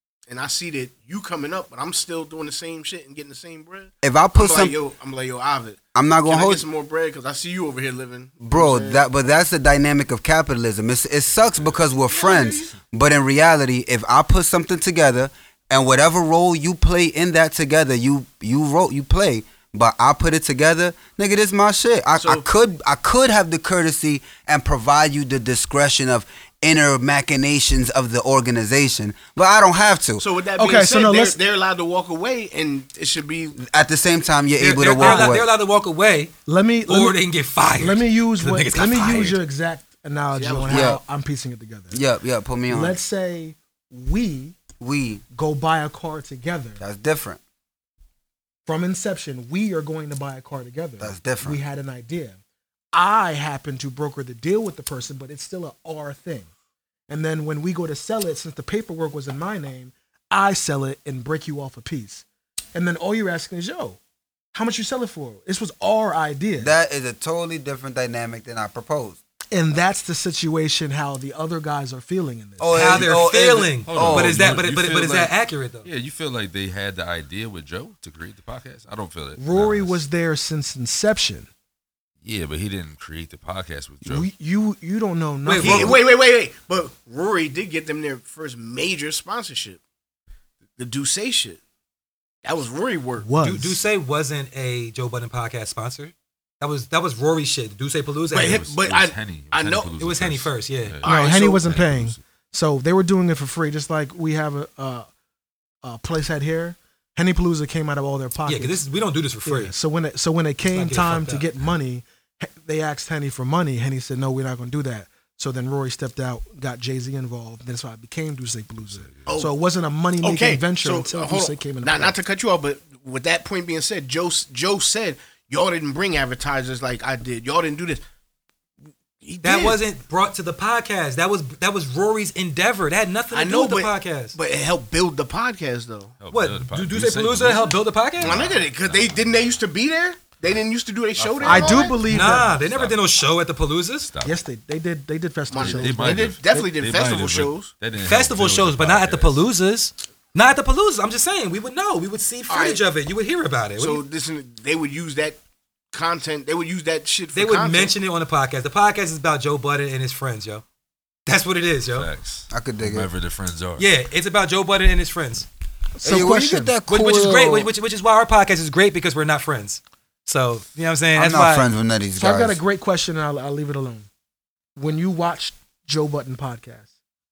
and I see that you coming up, but I'm still doing the same shit and getting the same bread, if I I'm put like, some, yo, I'm like, yo, Ovid, I'm not can gonna I hold get some more bread? Because I see you over here living. You know what Bro, I'm saying? that but that's the dynamic of capitalism. It's, it sucks because we're friends, but in reality, if I put something together and whatever role you play in that together, you you wrote you play, but I put it together, nigga, this my shit. I, I So- could I could have the courtesy and provide you the discretion of inner machinations of the organization, but I don't have to. So with that being Okay, said, so no, they're, let's- they're allowed to walk away, and it should be At the same time, you're They're, able they're to walk allowed, away. they're allowed to walk away, Let me or let they me, can get fired. let me use The what, niggas got let me use fired. your exact analogy Yeah, on yeah. how I'm piecing it together. Yeah, yeah, put me on. Let's say we we go buy a car together. that's different. From inception, we are going to buy a car together. That's different. We had an idea. I happen to broker the deal with the person, but it's still a R thing. And then when we go to sell it, since the paperwork was in my name, I sell it and break you off a piece. And then all you're asking is, yo, how much you sell it for? This was our idea. That is a totally different dynamic than I proposed. and that's the situation how the other guys are feeling in this. Oh, How is- they're oh, is it- feeling, Hold on. but is that You- but, you but, feel but is like- that accurate though? Yeah, you feel like they had the idea with Joe to create the podcast? I don't feel it. Rory Nah, was there since inception. Yeah, but he didn't create the podcast with Joe. You, you you don't know nothing. He- Rory- wait, wait, wait, wait. But Rory did get them their first major sponsorship, the Do Say shit. That was Rory work. was. Du- Duce wasn't a Joe Budden podcast sponsor. That was that was Rory shit. Duce Palooza. But It him- was- but it was I- Henny. I know- Palooza It was Henny first, yeah. no, All right, Henny so- wasn't paying. Henny So they were doing it for free, just like we have a, a, a place out here. Henny Palooza came out of all their yeah, pockets. because this is, we don't do this for free. Yeah, So when it so when it came get it time fucked to up. get money, H- they asked Henny for money. Henny said, "No, we're not going to do that." So then Rory stepped out, got Jay Z involved. That's why it became Duce Palooza. Oh. So it wasn't a money making Okay, venture so until uh, hold Duce on. came in. Not, not to cut you off, but with that point being said, Joe s- Joe said y'all didn't bring advertisers like I did. Y'all didn't do this. He That did. wasn't brought to the podcast. That was that was Rory's endeavor. That had nothing to I do know, with but, the podcast. but it helped build the podcast though. Palooza. what? Oh, the Du- pod- Duce Duce Palooza helped build the My podcast? nigga, because they didn't they used to be there. They didn't used to do a show there. I and all do that? believe Nah, that. they never did no show at the Paloozas. Stop. Yes, they they did they did festival My- shows. they might did- have. definitely did They might festival have, but shows. that didn't help Festival build the shows, but not at the podcast. Paloozas. Not at the Paloozas. I'm just saying, we would know. We would see footage right. of it. You would hear about it. So this they would use that content. They would use that shit. For they would content. mention it on the podcast. The podcast is about Joe Budden and his friends, yo. That's what it is, yo. Facts. I could dig it. Whoever the friends are. Yeah, it's about Joe Budden and his friends, So Hey, where you question. get that which, which is cool- great. Which, which is why our podcast is great because we're not friends. So you know what I'm saying? I'm That's not why. friends with none of these So I've guys. got a great question, and I'll, I'll leave it alone. When you watch Joe Button podcast,